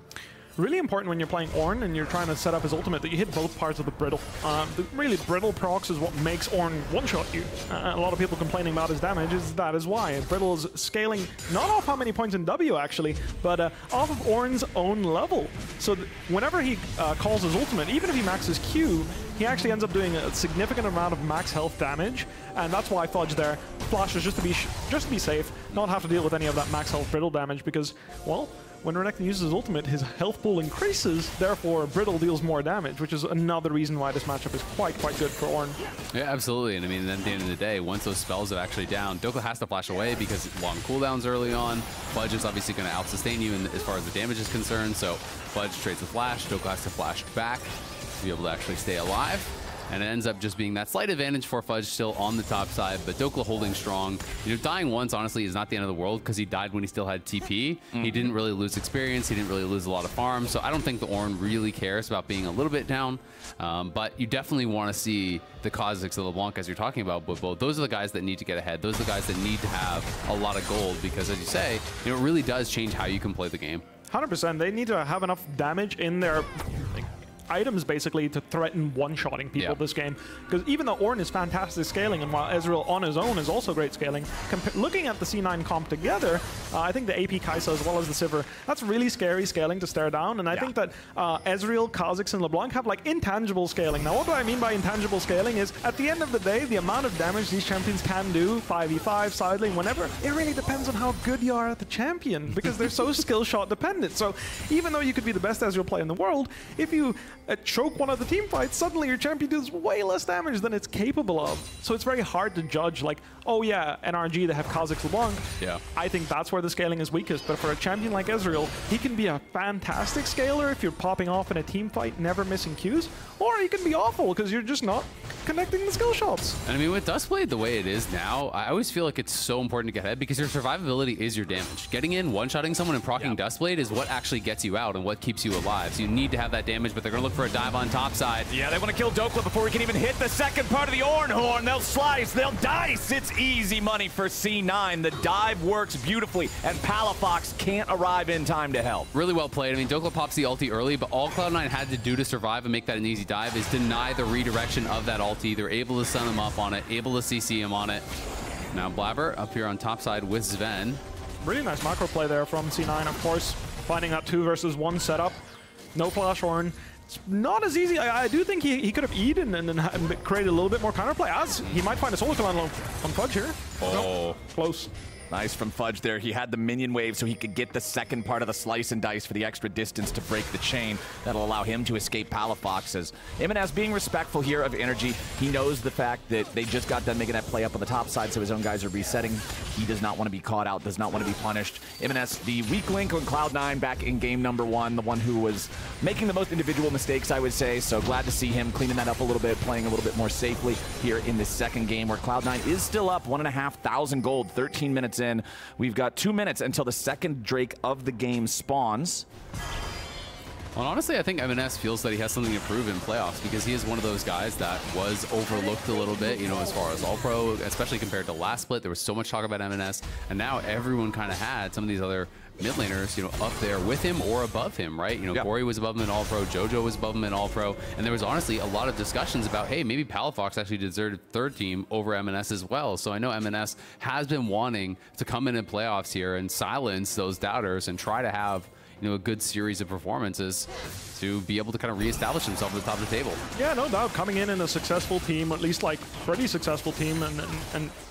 Really important when you're playing Ornn and you're trying to set up his ultimate that you hit both parts of the brittle. Uh, the really brittle procs is what makes Ornn one-shot you. Uh, a lot of people complaining about his damage is that is why. Brittle is scaling not off how many points in W actually, but uh, off of Ornn's own level. So whenever he uh, calls his ultimate, even if he maxes Q, he actually ends up doing a significant amount of max health damage, and that's why I Fudge there flashes just to be just to be safe, not have to deal with any of that max health brittle damage because, well, when Renekton uses his ultimate, his health pool increases, therefore Brittle deals more damage, which is another reason why this matchup is quite, quite good for Ornn. Yeah, absolutely. And I mean, at the end of the day, once those spells are actually down, Dhokla has to flash away because long cooldowns early on. Fudge is obviously going to out-sustain you in, as far as the damage is concerned, so Fudge trades the flash, Dhokla has to flash back to be able to actually stay alive and it ends up just being that slight advantage for Fudge still on the top side, but Dhokla holding strong. You know, dying once, honestly, is not the end of the world because he died when he still had TP. Mm -hmm. He mm-hmm. didn't really lose experience. He didn't really lose a lot of farm, so I don't think the Ornn really cares about being a little bit down, um, but you definitely want to see the Kha'Zix of LeBlanc, as you're talking about, but those are the guys that need to get ahead. Those are the guys that need to have a lot of gold because, as you say, you know, it really does change how you can play the game. 100%. They need to have enough damage in their items basically to threaten one-shotting people this game. Because even though Ornn is fantastic scaling, and while Ezreal on his own is also great scaling, looking at the C9 comp together, uh, I think the AP Kai'Sa as well as the Sivir, that's really scary scaling to stare down. And I yeah. think that uh, Ezreal, Kha'Zix, and LeBlanc have like intangible scaling. Now, what do I mean by intangible scaling is at the end of the day, the amount of damage these champions can do, 5v5, side lane, whenever, it really depends on how good you are at the champion because they're so skill shot dependent. So even though you could be the best Ezreal player in the world, if you uh, choke one of the team fights, suddenly your champion does way less damage than it's capable of. So it's very hard to judge like, oh yeah, NRG, they have Kha'Zix LeBlanc. Yeah. I think that's where the scaling is weakest. But for a champion like Ezreal, he can be a fantastic scaler if you're popping off in a team fight, never missing Qs, or he can be awful because you're just not connecting the skill shots. And I mean, with Duskblade the way it is now, I always feel like it's so important to get ahead because your survivability is your damage. Getting in, one-shotting someone and proccing yeah. Duskblade is what actually gets you out and what keeps you alive. So you need to have that damage, but they're going to look for a dive on top side. Yeah, they want to kill Dhokla before we can even hit the second part of the Ornn Horn. They'll slice, they'll dice. It's easy money for C9. The dive works beautifully, and Palafox can't arrive in time to help. Really well played. I mean, Dhokla pops the ulti early, but all Cloud9 had to do to survive and make that an easy dive is deny the redirection of that ulti. They're able to stun him up on it, able to CC him on it. Now Blaber up here on top side with Zven. Really nice macro play there from C9, of course, finding that two versus one setup. No flash horn. It's not as easy. I, I do think he, he could have eaten and, and, created a little bit more counterplay, as he might find a solo command on, on Fudge here. Oh. No, close. Nice from Fudge there. He had the minion wave so he could get the second part of the slice and dice for the extra distance to break the chain. That'll allow him to escape Palafox. As EMENES being respectful here of Energy, he knows the fact that they just got done making that play up on the top side so his own guys are resetting. He does not want to be caught out, does not want to be punished. EMENES, the weak link on Cloud9 back in game number one, the one who was making the most individual mistakes, I would say. So glad to see him cleaning that up a little bit, playing a little bit more safely here in the second game where Cloud9 is still up one and a half thousand gold, 13 minutes in. We've got two minutes until the second Drake of the game spawns. Well, honestly, I think EMENES feels that he has something to prove in playoffs because he is one of those guys that was overlooked a little bit, you know, as far as All-Pro, especially compared to last split. There was so much talk about EMENES, and now everyone kind of had some of these other mid laners, you know, up there with him or above him, right? You know, yep. Corey was above him in All-Pro, JoJo was above him in All-Pro, and there was honestly a lot of discussions about, hey, maybe Palafox actually deserved third team over EMENES as well. So I know EMENES has been wanting to come in in playoffs here and silence those doubters and try to have you know, a good series of performances to be able to kind of reestablish himself at the top of the table. Yeah, no doubt. Coming in in a successful team, at least like pretty successful team, and, and, and